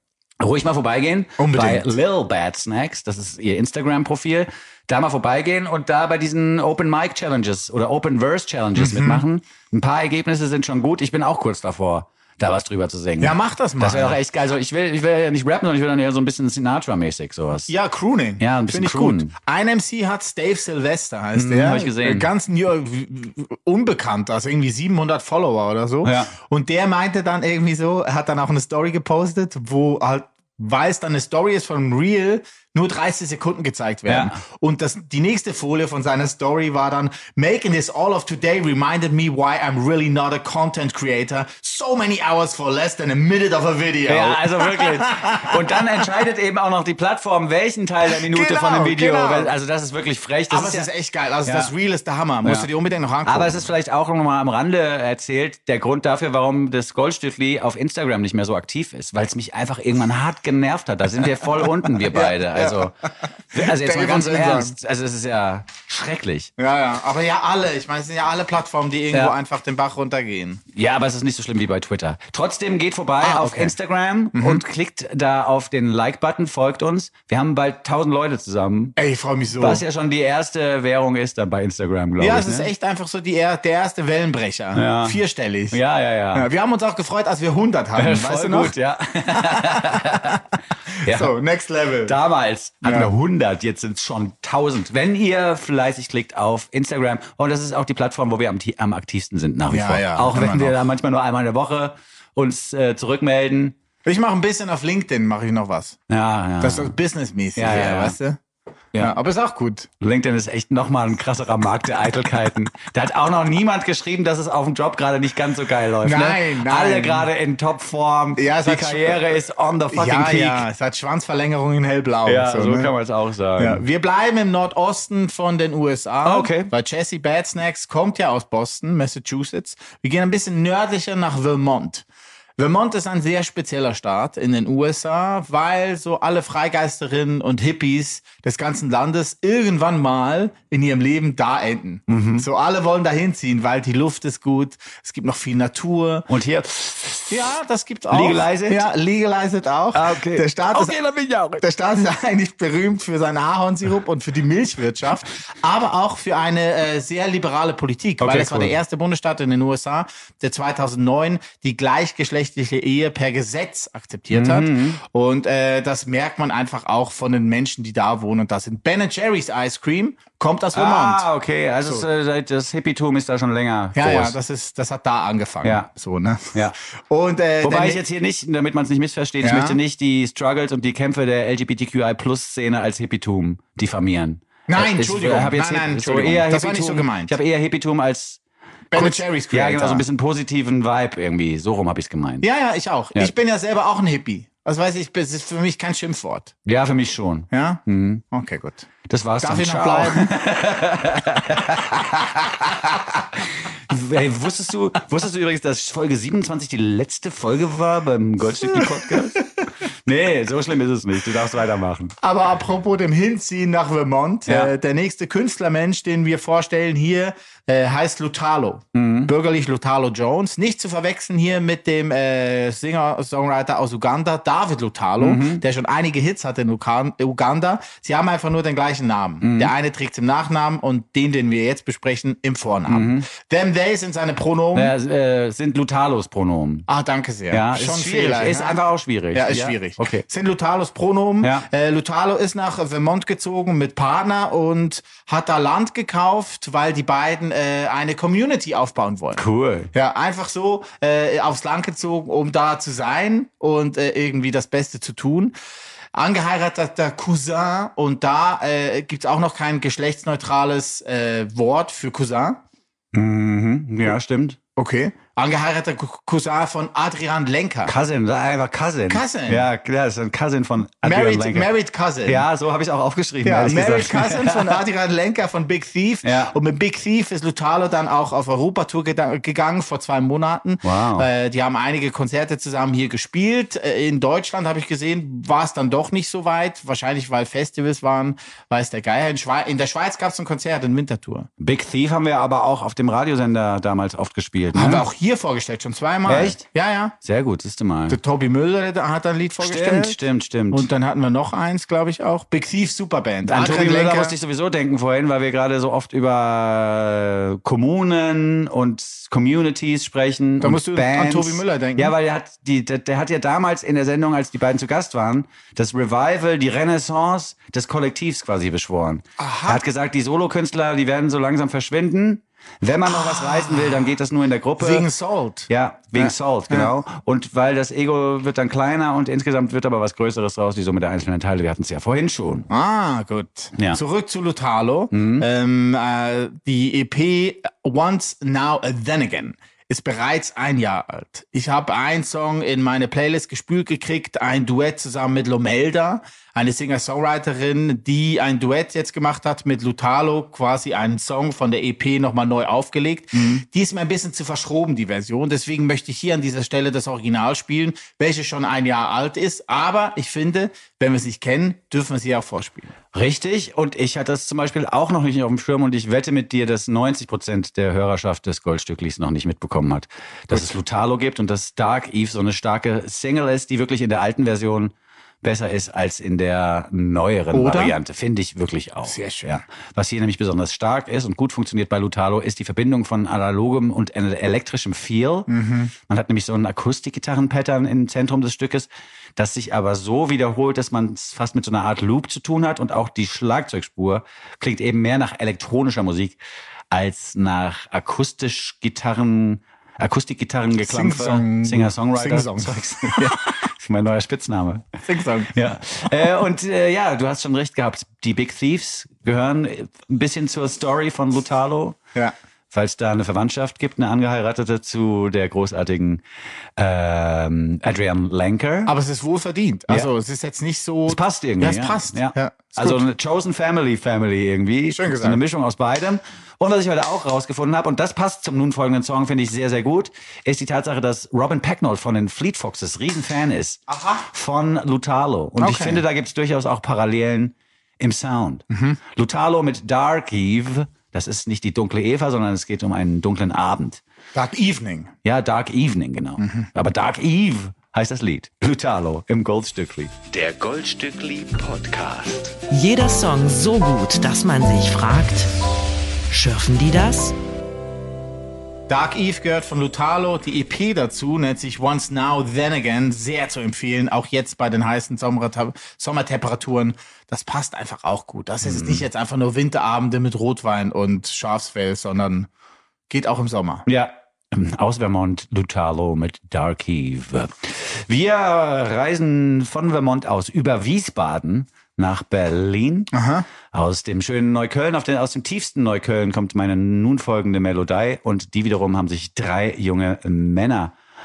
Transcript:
ruhig mal vorbeigehen. Unbedingt. Bei Lil Bad Snacks, das ist ihr Instagram-Profil. Da mal vorbeigehen und da bei diesen Open Mic Challenges oder Open Verse Challenges Mhm. mitmachen. Ein paar Ergebnisse sind schon gut. Ich bin auch kurz davor, da was drüber zu singen. Ja, mach das mal. Das wäre auch echt geil. Also ich will, ich will ja nicht rappen, sondern ich will dann eher so ein bisschen Sinatra-mäßig sowas. Ja, Crooning. Ja, ein bisschen Finde ich croonen. gut. Ein MC hat's, Dave Sylvester heißt der. hab ich gesehen. Ganz New York, w- w- unbekannt, das irgendwie 700 Follower oder so. Ja. Und der meinte dann irgendwie so, er hat dann auch eine Story gepostet, wo halt, weil es dann eine Story ist von Real, nur 30 Sekunden gezeigt werden. Ja. Und das, die nächste Folie von seiner Story war dann, making this all of today reminded me why I'm really not a content creator. So many hours for less than a minute of a video. Ja, also wirklich. Und dann entscheidet eben auch noch die Plattform, welchen Teil der Minute Genau, von dem Video. genau. weil- Also das ist wirklich frech. Das aber es ja- ist echt geil. Also Ja. das Real ist der Hammer. Musst Ja. du dir unbedingt noch angucken. aber es ist vielleicht auch nochmal am Rande erzählt, der Grund dafür, warum das Goldstückli auf Instagram nicht mehr so aktiv ist, weil es mich einfach irgendwann hart genervt hat. Da sind wir voll unten, wir beide. Also, also jetzt mal Dave ganz und Vincent. im Ernst. Also es ist ja schrecklich. Ja, ja, aber ja alle. Ich meine, es sind ja alle Plattformen, die irgendwo Ja. einfach den Bach runtergehen. Ja, aber es ist nicht so schlimm wie bei Twitter. Trotzdem geht vorbei Ah, auf okay. Mhm. Instagram und klickt da auf den Like-Button, folgt uns. Wir haben bald 1000 Leute zusammen. Ey, ich freue mich so. Was ja schon die erste Währung ist dann bei Instagram, glaube Oh. ja, ich. es ist ne? echt einfach so die, er- der erste Wellenbrecher. Ja. Vierstellig. Ja, ja, ja. Ja, Wir haben uns auch gefreut, als wir 100 hatten. Voll weißt du noch? gut, ja. ja. So, next level. Damals hatten Ja. wir 100, jetzt sind es schon 1000. Wenn ihr fleißig klickt auf Instagram, und das ist auch die Plattform, wo wir am, ti- am aktivsten sind nach wie Ja, vor. ja, auch immer wenn wir noch. da manchmal nur einmal in der Woche uns äh, zurückmelden. Ich mache ein bisschen auf LinkedIn, mache ich noch was. Ja, ja. Das ist doch businessmäßig, Ja, ja, ja, ja. weißt du? Ja. aber ist auch gut. LinkedIn ist echt nochmal ein krasserer Markt der Eitelkeiten. da hat auch noch niemand geschrieben, dass es auf dem Job gerade nicht ganz so geil läuft. Nein, ne? nein. Alle gerade in Topform. Ja, es die hat- Karriere ist on the fucking ja, peak. ja, es hat Schwanzverlängerung in hellblau. Ja, und so, ne? kann man es auch sagen. Ja, wir bleiben im Nordosten von den USA. Ah, okay. Weil Jesse Bad Snacks kommt ja aus Boston, Massachusetts. Wir gehen ein bisschen nördlicher nach Vermont. Vermont ist ein sehr spezieller Staat in den USA, weil so alle Freigeisterinnen und Hippies des ganzen Landes irgendwann mal in ihrem Leben da enden. Mhm. So alle wollen da hinziehen, weil die Luft ist gut, es gibt noch viel Natur. Und hier. Ja, das gibt's auch. Legalize it? Ja, legalize it auch. Ah, okay. Der Staat ist okay, dann bin ich auch. der Staat ist eigentlich berühmt für seinen Ahornsirup und für die Milchwirtschaft, aber auch für eine äh, sehr liberale Politik, Okay, weil es war cool. der erste Bundesstaat in den USA, der 2009 die gleichgeschlechtliche Ehe per Gesetz akzeptiert hat. Mhm. Und äh, das merkt man einfach auch von den Menschen, die da wohnen und da sind. Ben Jerry's Ice Cream kommt aus Vermont. Ah, okay. Also es, äh, das Hippietum ist da schon länger ja, groß. ja, das ist, das hat da angefangen. Ja. So, ne? Ja. Und äh, Wobei der- ich jetzt hier nicht, damit man es nicht missversteht, ich Ja. möchte nicht die Struggles und die Kämpfe der LGBTQI-Plus-Szene als Hippietum diffamieren. Nein, Ich, Entschuldigung. äh, hab jetzt Nein, nein, Hi- so Entschuldigung. Eher Das war nicht Hippietum- so gemeint. Ich habe eher Hippietum als Ben kurz- Jerry's Ja, genau, Creator. so ein bisschen positiven Vibe irgendwie. So rum habe ich es gemeint. Ja, ja, ich auch. Ja. Ich bin ja selber auch ein Hippie. Also weiß ich, das ist für mich kein Schimpfwort. Ja, für mich schon. Ja? Okay, gut. Das war's Darf dann. ich noch Ciao. bleiben? Ey, wusstest du, wusstest du übrigens, dass Folge 27 die letzte Folge war beim Goldstückli-Podcast? nee, so schlimm ist es nicht. Du darfst weitermachen. Aber apropos dem Hinziehen nach Vermont, Ja. äh, der nächste Künstlermensch, den wir vorstellen hier, äh, heißt Lutalo. Mhm. Bürgerlich Lutalo Jones. Nicht zu verwechseln hier mit dem äh, Singer-Songwriter aus Uganda, David Lutalo, Mhm. der schon einige Hits hatte in Ukan Uganda. Sie haben einfach nur den gleichen Mhm. Namen. Der eine trägt im Nachnamen und den, den wir jetzt besprechen, im Vornamen. Them, they sind seine Pronomen. Mhm. Ja, äh, sind Lutalos Pronomen. Ah, danke sehr. Ja, ist schwierig. Fehler, ist ne? einfach auch schwierig. Ja, ist schwierig. Okay. Sind Lutalos Pronomen. Ja. Äh, Lutalo ist nach Vermont gezogen mit Partner und hat da Land gekauft, weil die beiden äh, eine Community aufbauen wollen. Cool. Ja, einfach so äh, aufs Land gezogen, um da zu sein und äh, irgendwie das Beste zu tun. angeheirateter Cousin und da äh, gibt's auch noch kein geschlechtsneutrales äh, Wort für Cousin. Mhm. Ja, stimmt. Okay. Angeheirateter Cou- Cousin von Adrian Lenker. Cousin, sag einfach Cousin. Cousin. Ja, klar, ist ein Cousin von Adrian married, Lenker. married Cousin. Ja, so habe ich auch aufgeschrieben. Ja, ehrlich Married gesagt. Cousin von Adrian Lenker von Big Thief. Ja. Und mit Big Thief ist Lutalo dann auch auf Europatour geda- gegangen vor zwei Monaten. Wow. Äh, die haben einige Konzerte zusammen hier gespielt. Äh, in Deutschland habe ich gesehen, war es dann doch nicht so weit. Wahrscheinlich, weil Festivals waren, weiß der Geier. In, Schwe in der Schweiz gab es ein Konzert in Winterthur. Big Thief haben wir aber auch auf dem Radiosender damals oft gespielt. Ne? Haben wir auch hier vorgestellt, schon zweimal. Echt? Ja, ja. Sehr gut, siehst du mal. Der Tobi Müller der hat ein Lied vorgestellt. Stimmt, stimmt, stimmt. Und dann hatten wir noch eins, glaube ich, auch. Big Thief Superband. An Tobi Adrian Müller Lenker. musste ich sowieso denken vorhin, weil wir gerade so oft über äh, Kommunen und Communities sprechen. Da und musst du an Bands. Tobi Müller denken. Ja, weil er hat die, der, der hat ja damals in der Sendung, als die beiden zu Gast waren, das Revival, die Renaissance des Kollektivs quasi beschworen. Aha. Er hat gesagt, die Solokünstler, die werden so langsam verschwinden. Wenn man noch was reißen will, dann geht das nur in der Gruppe. Ah. Wegen Salt. Ja, wegen Salt, genau. Und weil das Ego wird dann kleiner und insgesamt wird aber was Größeres draus, die Summe der einzelnen Teile. Wir hatten es ja vorhin schon. Ah, gut. Ja. Zurück zu Lutalo. Ähm, äh, die EP Once, Now, Then Again ist bereits ein Jahr alt. Ich habe einen Song in meine Playlist gespült gekriegt, ein Duett zusammen mit Lomelda, eine Singer-Songwriterin, die ein Duett jetzt gemacht hat mit Lutalo, quasi einen Song von der EP nochmal neu aufgelegt. Die ist mir ein bisschen zu verschroben, die Version. Deswegen möchte ich hier an dieser Stelle das Original spielen, welches schon ein Jahr alt ist. Aber ich finde, wenn wir es nicht kennen, dürfen wir sie auch vorspielen. Richtig. Und ich hatte das zum Beispiel auch noch nicht auf dem Schirm und ich wette mit dir, dass 90 Prozent der Hörerschaft des Goldstücklis noch nicht mitbekommen hat, dass es Lutalo gibt und dass Dark Eve so eine starke Single ist, die wirklich in der alten Version besser ist als in der neueren Oder? Variante. Finde ich wirklich auch. Sehr schön. Genau. Ja. Was hier nämlich besonders stark ist und gut funktioniert bei Lutalo, ist die Verbindung von analogem und en- elektrischem Feel. Mhm. Man hat nämlich so einen Akustikgitarren-Pattern im Zentrum des Stückes, das sich aber so wiederholt, dass man es fast mit so einer Art Loop zu tun hat und auch die Schlagzeugspur klingt eben mehr nach elektronischer Musik als nach akustisch Gitarren, Akustikgitarren geklampfe, Sing-Song. Singer-Songwriter. Sing-Song. Ja, ist mein neuer Spitzname. Sing-Song. Ja. Äh, und äh, ja, du hast schon recht gehabt. Die Big Thieves gehören äh, ein bisschen zur Story von Lutalo. Ja. Falls da eine Verwandtschaft gibt, eine angeheiratete zu der großartigen ähm, Adrian Lanker. Aber es ist wohl verdient. Also es ist jetzt nicht so. Es passt irgendwie. Ja, es ja. passt. Ja. Ja, ist also gut. eine Chosen Family Family irgendwie. Schön gesagt. So eine Mischung aus beidem. Und was ich heute auch rausgefunden habe, und das passt zum nun folgenden Song, finde ich sehr, sehr gut, ist die Tatsache, dass Robin Pecknold von den Fleet Foxes Riesenfan ist. Aha. Von Lutalo. Und ich Okay. finde, da gibt es durchaus auch Parallelen im Sound. Mhm. Lutalo mit Dark Eve, das ist nicht die dunkle Eva, sondern es geht um einen dunklen Abend. Dark Evening. Ja, Dark Evening, genau. Mhm. Aber Dark Eve heißt das Lied. Lutalo im Goldstücklied. Der Goldstückli Podcast. Jeder Song so gut, dass man sich fragt, schürfen die das? Dark Eve gehört von Lutalo. Die EP dazu nennt sich Once Now, Then Again. Sehr zu empfehlen. Auch jetzt bei den heißen Sommerta- Sommertemperaturen. Das passt einfach auch gut. Das Mhm. ist nicht jetzt einfach nur Winterabende mit Rotwein und Schafsfell, sondern geht auch im Sommer. Ja. Aus Vermont, Lutalo mit Dark Eve. Wir reisen von Vermont aus über Wiesbaden nach Berlin. Aus dem schönen Neukölln, auf den, aus dem tiefsten Neukölln kommt meine nun folgende Melodie und die wiederum haben sich drei junge Männer